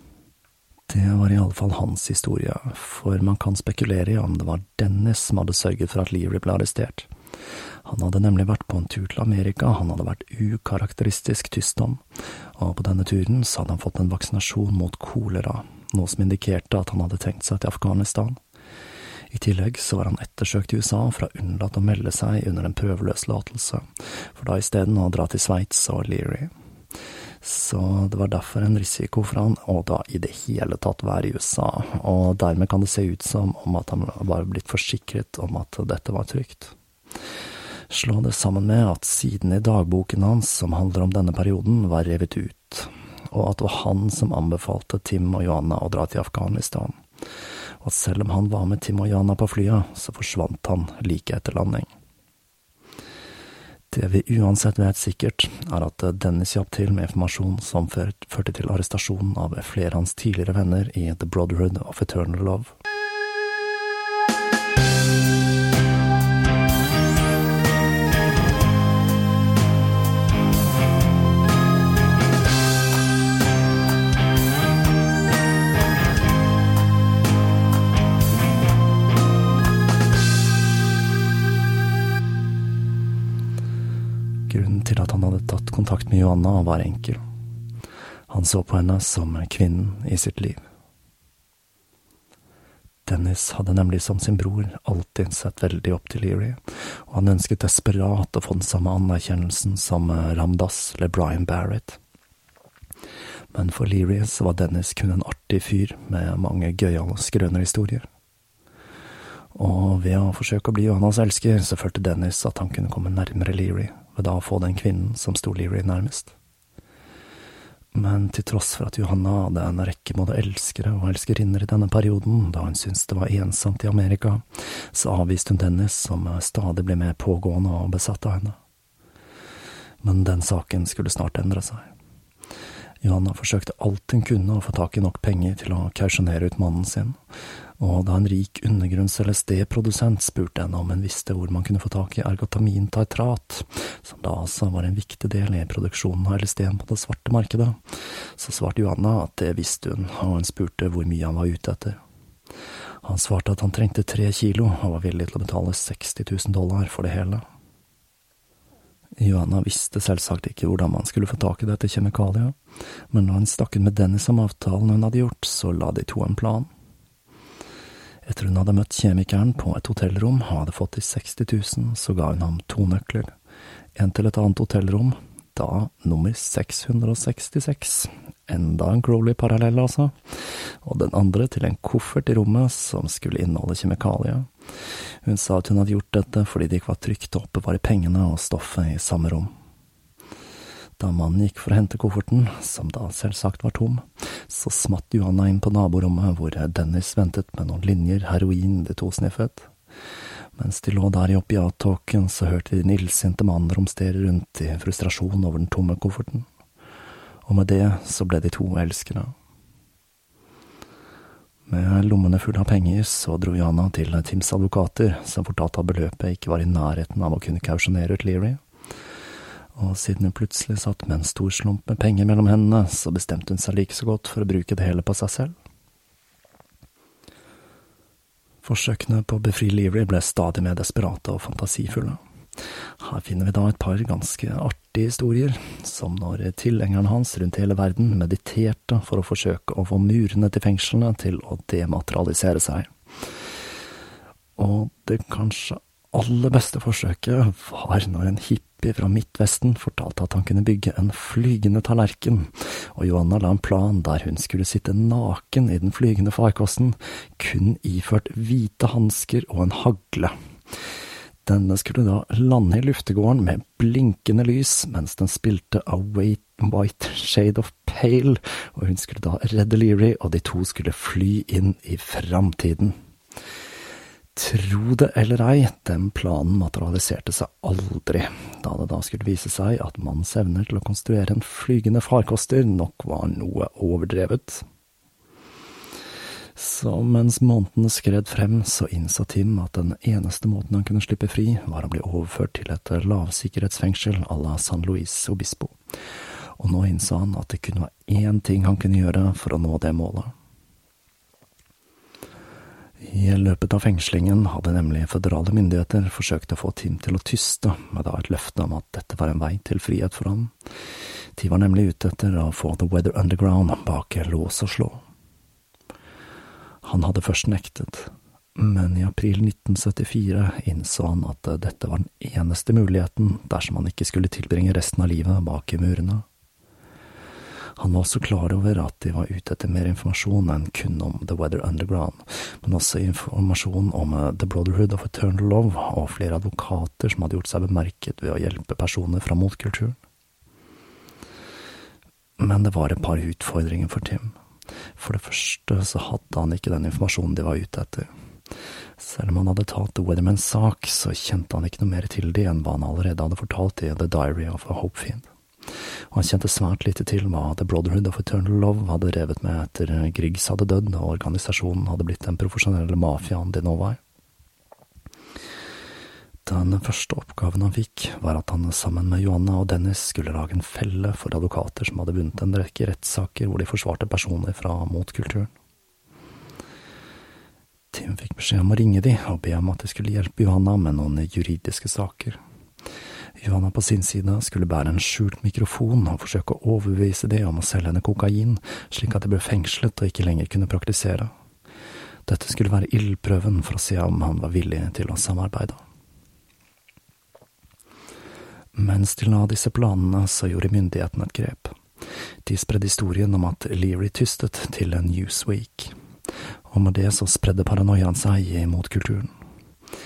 Det var i alle fall hans historie, for man kan spekulere i om det var Dennis som hadde sørget for at Leary ble arrestert. Han hadde nemlig vært på en tur til Amerika han hadde vært ukarakteristisk tyst om, og på denne turen så hadde han fått en vaksinasjon mot kolera, noe som indikerte at han hadde tenkt seg til Afghanistan. I tillegg så var han ettersøkt i USA for å ha unnlatt å melde seg under en prøveløslatelse, for da isteden å dra til Sveits og Leary. Så det var derfor en risiko for han å da i det hele tatt være i USA, og dermed kan det se ut som om at han var blitt forsikret om at dette var trygt. Slå det sammen med at siden i dagboken hans som handler om denne perioden, var revet ut, og at det var han som anbefalte Tim og Johanna å dra til Afghanistan, og at selv om han var med Tim og Johanna på flyet, så forsvant han like etter landing. Det vi uansett vet sikkert, er at Dennis hjalp til med informasjon som førte til arrestasjonen av flere av hans tidligere venner i The Brotherhood of Eternal Love. Kontakt med Johanna var enkel. Han så på henne som kvinnen i sitt liv. Dennis hadde nemlig som sin bror alltid sett veldig opp til Leary, og han ønsket desperat å få den samme anerkjennelsen som Ramdas eller Brian Barrett. Men for Leary så var Dennis kun en artig fyr med mange gøyale skrønerhistorier. Og ved å forsøke å bli Johannas elsker, så følte Dennis at han kunne komme nærmere Leary ved da å få den kvinnen som sto Leary nærmest. Men til tross for at Johanna hadde en rekke både elskere og elskerinner i denne perioden, da hun syntes det var ensomt i Amerika, så avviste hun Dennis, som stadig ble mer pågående og besatt av henne. Men den saken skulle snart endre seg. Johanna forsøkte alt hun kunne å få tak i nok penger til å kausjonere ut mannen sin, og da en rik undergrunns-LSD-produsent spurte henne om hun visste hvor man kunne få tak i ergotamintartrat, som da altså var en viktig del i produksjonen av LSD-en på det svarte markedet, så svarte Johanna at det visste hun, og hun spurte hvor mye han var ute etter. Han svarte at han trengte tre kilo, og var villig til å betale 60 000 dollar for det hele. Johanna visste selvsagt ikke hvordan man skulle få tak i dette kjemikaliet, men når hun stakk ut med Dennis om avtalen hun hadde gjort, så la de to en plan. Etter hun hadde møtt kjemikeren på et hotellrom hadde fått de 60 000, så ga hun ham to nøkler. En til et annet hotellrom, da nummer 666. Enda en Crowley-parallell, altså. Og den andre til en koffert i rommet som skulle inneholde kjemikalier. Hun sa at hun hadde gjort dette fordi det ikke var trygt å oppbevare pengene og stoffet i samme rom. Da mannen gikk for å hente kofferten, som da selvsagt var tom, så smatt Johanna inn på naborommet hvor Dennis ventet med noen linjer heroin de to sniffet. Mens de lå der i opiattåken, så hørte de den illsinte mannen romstere rundt i frustrasjon over den tomme kofferten. Og med det så ble de to elskere. Med lommene fulle av penger så dro Johanna til Tims advokater, som fortalte at beløpet ikke var i nærheten av å kunne kausjonere ut Leary og siden hun plutselig satt med en stor slump med penger mellom hendene, så bestemte hun seg like så godt for å bruke det hele på seg selv. Forsøkene på å befri Leary ble stadig mer desperate og fantasifulle. Her finner vi da et par ganske artige historier, som når tilhengerne hans rundt hele verden mediterte for å forsøke å få murene til fengslene til å dematerialisere seg. Og det kanskje aller beste forsøket var når en hippie fra Midtvesten fortalte at han kunne bygge en flygende tallerken, og Johanna la en plan der hun skulle sitte naken i den flygende farkosten, kun iført hvite hansker og en hagle. Denne skulle da lande i luftegården med blinkende lys mens den spilte A White Shade of Pale, og hun skulle da redde Leary, og de to skulle fly inn i framtiden. Tro det eller ei, den planen materialiserte seg aldri, da det da skulle vise seg at mannens evner til å konstruere en flygende farkoster nok var noe overdrevet. Så mens månedene skred frem, så innså Tim at den eneste måten han kunne slippe fri, var å bli overført til et lavsikkerhetsfengsel à la San Luis Obispo, og nå innså han at det kun var én ting han kunne gjøre for å nå det målet. I løpet av fengslingen hadde nemlig føderale myndigheter forsøkt å få Tim til å tyste, med da et løfte om at dette var en vei til frihet for ham. De var nemlig ute etter å få The Weather Underground bak lås og slå. Han hadde først nektet, men i april 1974 innså han at dette var den eneste muligheten dersom han ikke skulle tilbringe resten av livet bak i murene. Han var også klar over at de var ute etter mer informasjon enn kun om The Weather Underground, men også informasjon om eh, The Brotherhood of Eternal Love og flere advokater som hadde gjort seg bemerket ved å hjelpe personer fra motkulturen. Men det var et par utfordringer for Tim. For det første så hadde han ikke den informasjonen de var ute etter. Selv om han hadde tatt The Weathermans sak, så kjente han ikke noe mer til det enn hva han allerede hadde fortalt i The Diary of a Hopefiend og han kjente svært lite til hva The Brotherhood of Eternal Love hadde revet med etter Griggs hadde dødd og organisasjonen hadde blitt den profesjonelle mafiaen de nå var. Den første oppgaven han fikk, var at han sammen med Johanna og Dennis skulle lage en felle for advokater som hadde vunnet en rekke rettssaker hvor de forsvarte personer fra motkulturen. Tim fikk beskjed om å ringe de og be om at de skulle hjelpe Johanna med noen juridiske saker. Johanna på sin side skulle bære en skjult mikrofon og forsøke å overbevise de om å selge henne kokain, slik at de ble fengslet og ikke lenger kunne praktisere. Dette skulle være ildprøven for å se om han var villig til å samarbeide. Mens de la disse planene, så gjorde myndighetene et grep. De spredde historien om at Leary tystet til Newsweek, og med det så spredde paranoiaen seg imot kulturen.